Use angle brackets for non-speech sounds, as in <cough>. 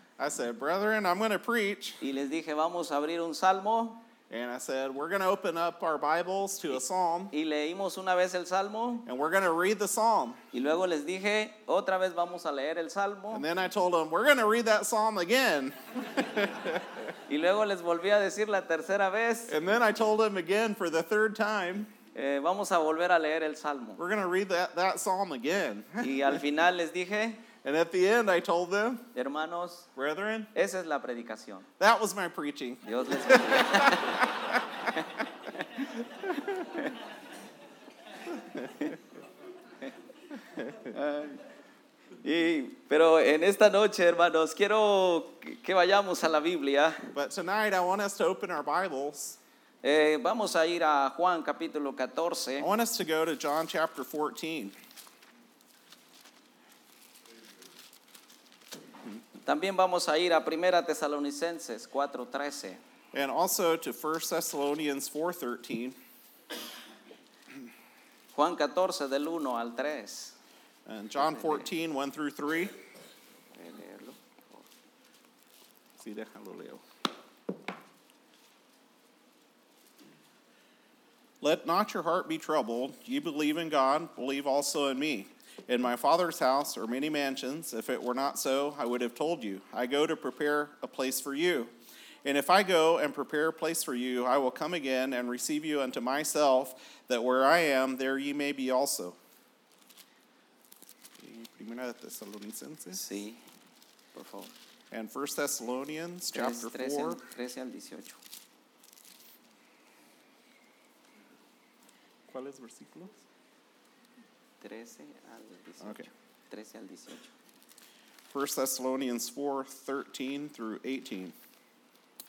I said, "Brethren, I'm going to preach." Y les dije, vamos a abrir un salmo. And I said, "We're going to open up our Bibles to a psalm, Y leímos una vez el salmo. and we're going to read the psalm." Y luego les dije, otra vez vamos a leer el salmo. And then I told him, We're going to read that psalm again. Y luego les volví a decir la tercera vez, And then I told him again for the third time, eh, vamos a volver a leer el Salmo. We're going to read that, that psalm again. Y al final les dije, And at the end, I told them, hermanos, Brethren, esa es la predicación. that was my preaching. Dios les bendiga. <laughs> Y- pero en esta noche, hermanos, quiero que- que vayamos a la Biblia. But tonight, I want us to open our Bibles. Eh, vamos a ir a Juan capítulo 14. I want us to go to John chapter 14. También vamos a ir a Primera Tesalonicenses 4:13. and also to 1 Thessalonians 4:13 Juan 14 del 1 al 3. and John 14, 1 through 3. Voy a leerlo. Sí, déjalo leo. Let not your heart be troubled. Ye believe in God, believe also in me. In my Father's house are many mansions. If it were not so, I would have told you. I go to prepare a place for you. And if I go and prepare a place for you, I will come again and receive you unto myself, that where I am, there ye may be also. Primera Thessalonicenses Sí, por favor. and First Thessalonians chapter 13, 4. 13 al 18. ¿Cuáles versículos? 13 al 18. Okay. 13 al 18. 1 Thessalonians 4 13 through 18.